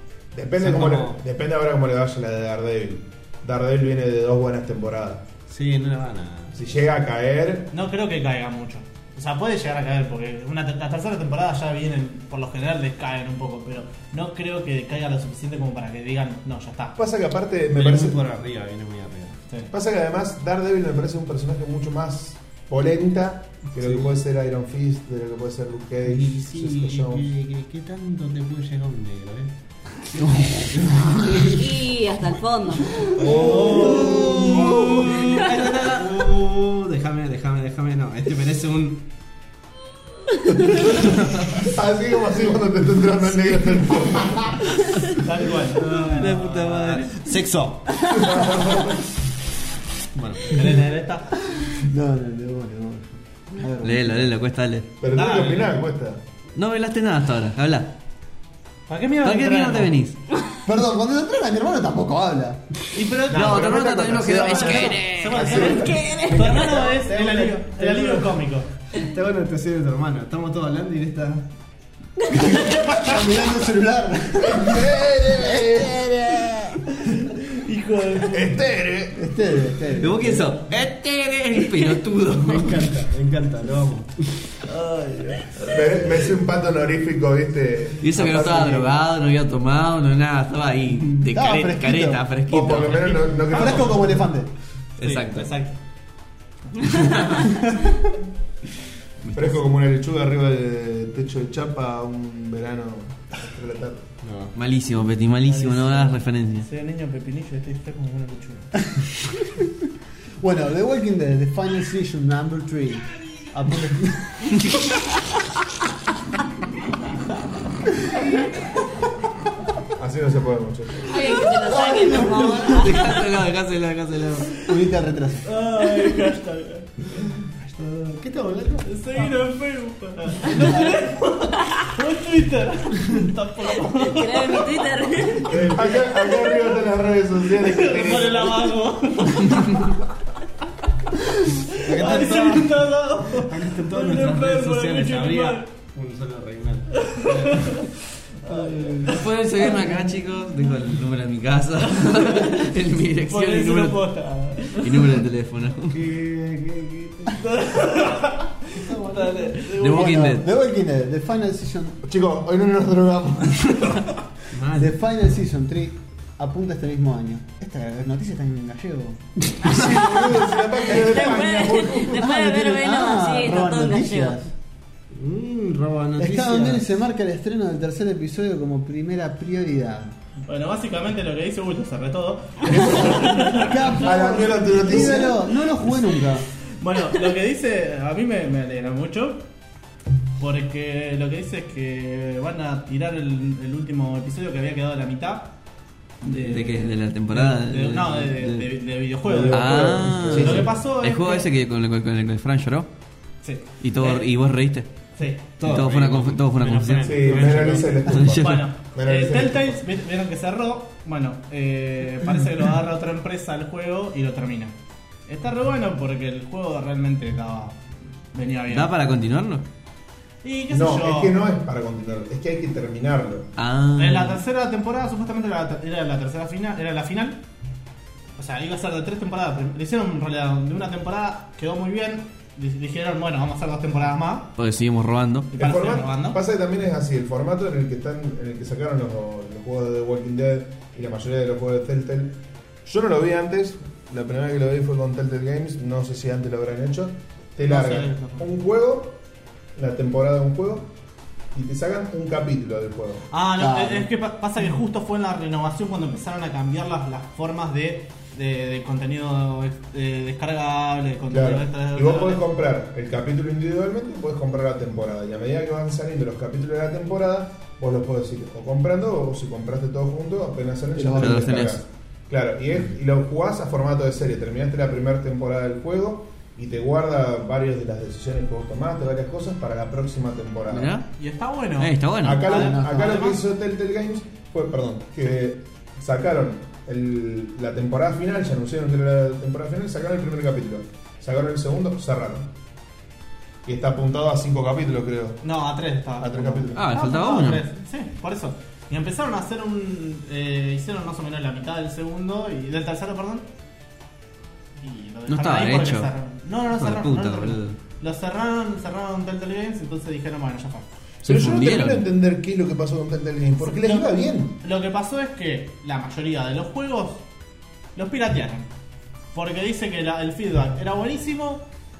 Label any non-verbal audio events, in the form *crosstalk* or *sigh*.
Depende, Son cómo le- como- depende ahora cómo le vaya la de Daredevil. Daredevil viene de dos buenas temporadas. Sí, no la van a. Si llega a caer, No creo que caiga mucho. O sea, puede llegar a caer porque una te- la tercera temporada ya vienen, por lo general les caen un poco, pero no creo que caiga lo suficiente como para que digan, no, ya está. pasa que aparte me Viene parece. muy por arriba, viene muy arriba. Sí. Pasa que además Daredevil me parece un personaje mucho más polenta que lo que puede ser Iron Fist, de lo que puede ser Luke Cage, Jessica Jones. ¿qué tanto te puede llegar un *laughs* negro, eh? Y hasta *laughs* el fondo. Oh. Uh, déjame, déjame, déjame, no. Este merece un. Así como así cuando te está entrando el negro en el fondo. Tal cual. La puta madre. *laughs* Sexo. bueno, ¿Querés leer esta? No, no, no, no. no. A ver, Léelo, léelo, cuesta, dale. Pero tenés que Dale. opinar, cuesta. No velaste nada hasta ahora, habla. ¿Para qué mierda ¿Para qué mierda traemos? te venís? Perdón, cuando te *laughs* entrenan, mi hermano tampoco habla. Y pero, No, No, pero otra no pregunta está todavía no conocido, quedó. Es no, que no. eres. se va a hacer- tu hermano es el alivio, el alivio cómico. está bueno tu de tu hermano. Estamos todos hablando y él está. Está mirando el celular. Hijo de... Estere. Este, este. ¿Y vos quién sos? Este eres un *laughs* pelotudo. Me encanta, me encanta, lo amo. Me, me hice un pato honorífico, viste. Y eso que no estaba drogado, no había tomado, no nada, estaba ahí de Estaba care- fresquito. careta, O por lo fresquito. menos no, no creo- Fresco como elefante. Sí, Exacto. exacto. Fresco como una lechuga arriba del techo de chapa un verano entre la tarde. No. Malísimo, Peti, malísimo, no das referencias. *laughs* Soy el niño pepinillo, estoy está como una lechuga. Bueno, The Walking Dead, The Final Season Number Ah, 3. Así no se puede mucho. Ay, que se lo saquen, por favor. Dejáselo, dejáselo, dejáselo. Unite al retraso. *laughs* Ay, hashtag. ¿Qué estamos hablando? Seguir en Facebook. No tenemos. No Twitter. Tampoco. Crear mi Twitter. Acá, acá arriba están las redes sociales que Me pone tenés. la mano. Acá Ay, están se me todas- está dando. acá están todas Estoy nuestras redes enfermo, sociales. escuché mi Habría madre. un solo reinal. Pueden seguirme acá, chicos. Dejo el número de mi casa, *laughs* el- mi Por dirección y eso no número, puedo estar. y número de *laughs* teléfono. Dale. The Walking Dead. The Walking Dead, The Final Season. Chicos, hoy no nos drogamos. *laughs* The Final Season 3 apunta a este mismo año. Esta noticia está en gallego. Después, Ah, después de ver Venom, sí, está todo en gallego. Mmm, roba noticias. Estaban bien y se marca el estreno del tercer episodio como primera *laughs* prioridad. Bueno, básicamente lo que dice Bulto, cerré todo. Capo, A la mierda tu noticia. ídolo, no lo jugué nunca. Bueno, lo que dice, a mí me, me alegra mucho. Porque lo que dice es que van a tirar el, el último episodio que había quedado a la mitad. ¿De, de qué? ¿De la temporada? de- no, de, de, de- de videojuegos. Ah, Sí, lo que pasó El es juego que- ese que con, con, con el que Fran lloró. Sí. Y, todo, Eh, y vos reíste. Sí. Todo, todo fue una, conf- todo fue una Menos confusión. Fran. Sí, me analicé la culpa. Bueno, *laughs* Bueno, eh, ese- Telltale vi- vieron que cerró. Bueno, eh, parece que lo agarra otra empresa al juego y lo termina. Está re bueno porque el juego realmente estaba. venía bien. ¿Da para continuarlo? Y qué sé No, yo. es que no es para continuarlo, es que hay que terminarlo. Ah. En la tercera temporada, supuestamente era la, ter- era la tercera final, era la final. O sea, iba a ser de tres temporadas. Prim- Le hicieron en realidad de una temporada, quedó muy bien. Di- Dijeron, bueno, vamos a hacer dos temporadas más. Porque Pues seguimos robando. Y El para seguir formato, robando. pasa que también es así, el formato en el que están, en el que sacaron los, los juegos de The Walking Dead y la mayoría de los juegos de Telltale. Yo no lo vi antes, la primera vez que lo vi fue con Telltale Games, no sé si antes lo habrán hecho. Te No largan sé. un juego, la temporada de un juego, y te sacan un capítulo del juego. Ah, no, Claro. es- es que pa- pasa que justo fue en la renovación cuando empezaron a cambiar las, las formas de, de- de contenido ex- eh, descargable, de contenido Claro. extra- Y vos podés comprar el capítulo individualmente y podés comprar la temporada. Y a medida que van saliendo los capítulos de la temporada, vos los podés ir o comprando o si compraste todo junto, apenas salen Y ya los te lo tenés. descargas. Claro, y, es- y lo jugás a formato de serie. Terminaste la primera temporada del juego y te guarda varias de las decisiones que vos tomaste, varias cosas para la próxima temporada. Mirá. Y está bueno. Eh, está bueno. Acá, lo, Ah, no, acá lo que además- hizo Telltale Games fue, perdón, que sacaron el- la temporada final, ya anunciaron que era la temporada final, sacaron el primer capítulo. Sacaron el segundo, cerraron. Y está apuntado a cinco capítulos, creo. No, a tres estaba. A tres capítulos. Ah, le faltaba faltaba uno. tres. Sí, por eso. Y empezaron a hacer un. eh, hicieron más o menos la mitad del segundo y del tercero, perdón. Y lo dejaron No estaba ahí porque hecho. cerraron. No, no, no Hijo de cerraron. puta, no lo, boludo. terminaron. lo cerraron, cerraron Telltale Games, entonces dijeron, bueno, ya fue. Se Pero yo no termino de fundieron. entender qué es lo que pasó con Telltale Games, porque les iba bien. Lo que pasó es que la mayoría de los juegos los piratearon. Porque dice que la- el feedback era buenísimo,